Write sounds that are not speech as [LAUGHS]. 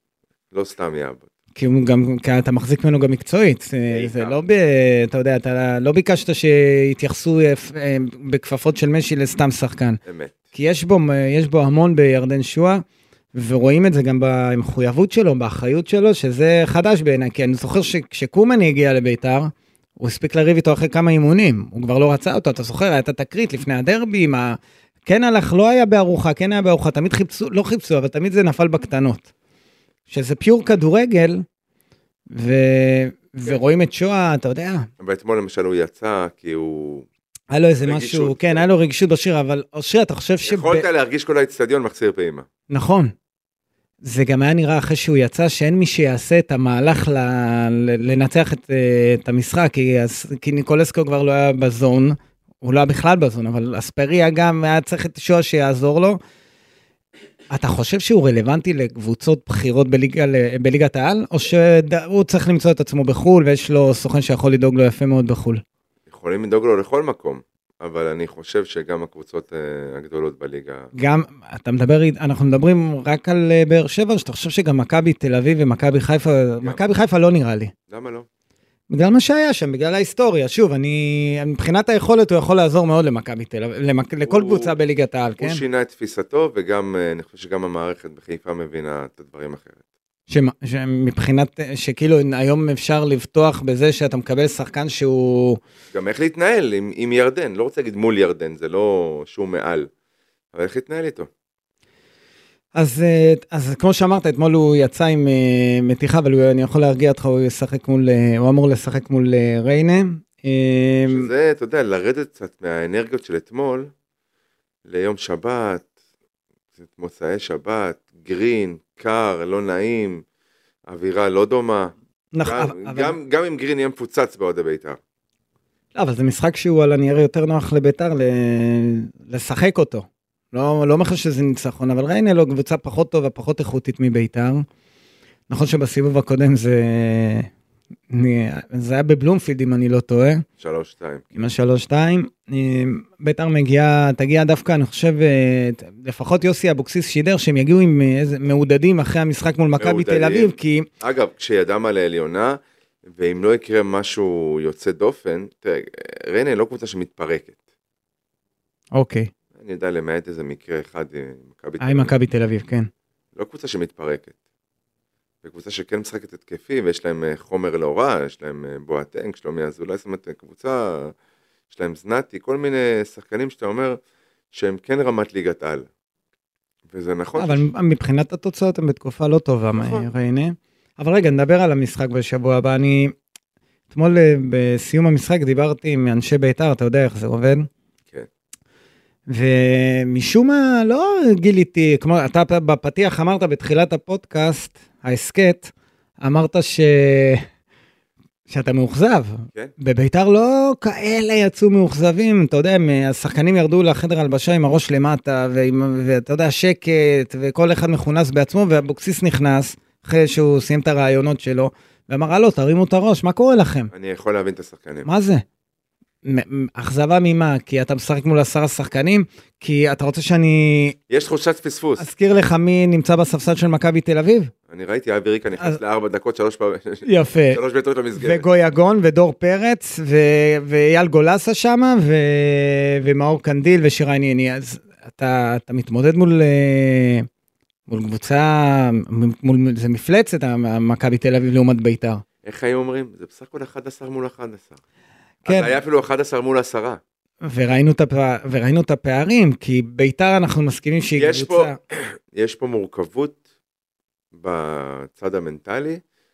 לא סתם יעבוד. כי הוא גם, כי אתה מחזיק ממנו גם מקצועית, אה, זה בעיקר. לא ב... אתה יודע, אתה לא ביקשת שיתייחסו אה, פ- אה, בכפפות של משי לסתם שחקן. אמת. כי יש בו, יש בו המון בירדן שואה, ורואים את זה גם במחויבות שלו, באחריות שלו, שזה חדש בעיניי, כי אני זוכר שכשקומני הגיע לביתר, הוא הספיק לריב איתו אחרי כמה אימונים, הוא כבר לא רצה אותו, אתה זוכר, הייתה תקרית לפני הדרבי, מה... כן הלך, לא היה בארוחה, כן היה בארוחה, תמיד חיפשו, לא חיפשו, אבל תמיד זה נפל בקטנות. שזה פיור כדורגל, ו... ורואים את שואה, אתה יודע, ואתמול למשל הוא יצא, כי הוא... היה לו איזה רגישות. משהו, כן, היה לו רגישות בשיר, אבל אושרי, אתה חושב שב... יכולת להרגיש כל האצטדיון מחסיר פעימה. נכון. זה גם היה נראה אחרי שהוא יצא שאין מי שיעשה את המהלך ל... ל- לנצח את, אה, את המשחק, כי, הס- כי ניקולסקו כבר לא היה בזון, הוא לא היה בכלל בזון, אבל אספריה גם היה צריך את שואה שיעזור לו. אתה חושב שהוא רלוונטי לקבוצות בכירות בליגה, ל- בליגת העל, או שהוא צריך למצוא את עצמו בחו"ל ויש לו סוכן שיכול לדאוג לו יפה מאוד בחו"ל? יכולים לדאוג לו לכל מקום, אבל אני חושב שגם הקבוצות אה, הגדולות בליגה, גם, אתה מדבר, אנחנו מדברים רק על אה, באר שבע, שאתה חושב שגם מכבי תל אביב ומכבי חיפה, מכבי חיפה לא נראה לי. למה לא? בגלל מה שהיה שם, בגלל ההיסטוריה. שוב, אני, מבחינת היכולת הוא יכול לעזור מאוד למכבי תל אביב, למק- לכל הוא- קבוצה בליגת העל, כן. כן? הוא שינה את תפיסתו, וגם, אה, אני חושב שגם המערכת בחיפה מבינה את הדברים אחרת. שמה- שמבחינת, שכאילו היום אפשר לבטוח בזה שאתה מקבל שחקן שהוא... גם איך להתנהל עם, עם ירדן, לא רוצה להגיד מול ירדן, זה לא שהוא מעל, אבל איך להתנהל איתו. אז, אה, אז כמו שאמרת, אתמול הוא יצא עם אה, מתיחה, אבל הוא- אני יכול להרגיע אותך, הוא ישחק מול, אה, הוא אמור לשחק מול אה, ריינה. אה, שזה, אתה יודע, לרדת קצת מהאנרגיות של אתמול ליום שבת, קצת מוצאי שבת, גרין, קר, לא נעים, אווירה לא דומה. נכ- גם- נכון, אבל- גם- גם אם גרין יהיה מפוצץ באוהדי בית"ר. לא, אבל זה משחק שהוא על הנייר יותר נוח לביתר ל- לשחק אותו. לא, לא מחושב שזה ניצחון, אבל ריינה לא קבוצה פחות טובה, פחות איכותית מביתר. נכון שבסיבוב הקודם זה... זה היה בבלומפילד אם אני לא טועה, שלוש, שתיים. עם השלוש-שתיים. אה, ביתר מגיעה, תגיע דווקא, אני חושב, אה, ת- לפחות יוסי אבוקסיס שידר שהם יגיעו עם אה, איזה מעודדים אחרי המשחק מול מכבי מעודדים. תל אביב, כי אגב, כשידם על העליונה, ואם לא יקרה משהו יוצא דופן, תראה, ריינה היא לא קבוצה שמתפרקת. אוקיי, אני יודע למעט איזה מקרה אחד עם מכבי תל היה אה, עם אביב. מכבי תל אביב, כן. לא קבוצה שמתפרקת. זו קבוצה שכן משחקת התקפי, ויש להם אה, חומר לא רע, יש להם אה, בואטנק, שלומי אזולאי, זאת אומרת, קבוצה, יש להם זנתי, כל מיני שחקנים שאתה אומר שהם כן רמת ליגת על. וזה נכון. אבל מבחינת התוצאות הם בתקופה לא טובה, נכון. ריינה. אבל רגע, נדבר על המשחק בשבוע הבא. אני אתמול אה, בסיום המשחק דיברתי עם אנשי בית"ר, אתה יודע איך זה עובד. כן. ומשום מה לא גיליתי, כמו אתה בפתיח אמרת בתחילת הפודקאסט, ההסכת, אמרת ש... שאתה מאוכזב. כן. בביתר לא כאלה יצאו מאוכזבים, אתה יודע, הם, השחקנים ירדו לחדר הלבשה עם הראש למטה, ועם- ואתה יודע, שקט, וכל אחד מכונס בעצמו, ואבוקסיס נכנס, אחרי שהוא סיים את הרעיונות שלו, ואמר, הלו, תרימו את הראש, מה קורה לכם? אני יכול להבין את השחקנים. מה זה? מ- מ- אכזבה ממה? כי אתה משחק מול עשרה שחקנים? כי אתה רוצה שאני יש תחושת פספוס. אזכיר לך מי נמצא בספסל של מכבי תל אביב? אני ראיתי אבי ריקה נכנס אז- לארבע דקות, [LAUGHS] שלוש פעמים, יפה. שלוש בעיטות למסגרת. וגויגון ודור פרץ ו- ואייל גולסה שם ו- ומאור קנדיל ושירה ענייני אז אתה, אתה מתמודד מול אה, מול קבוצה מ- מול זה מפלצת מכבי תל אביב לעומת בית"ר. איך היו אומרים? זה בסך הכל 11 מול 11. כן. כן. אז היה אפילו 11 מול 10. וראינו את, הפ... וראינו את הפערים כי בית"ר אנחנו מסכימים שהיא יש קבוצה. פה- יש פה מורכבות בצד המנטלי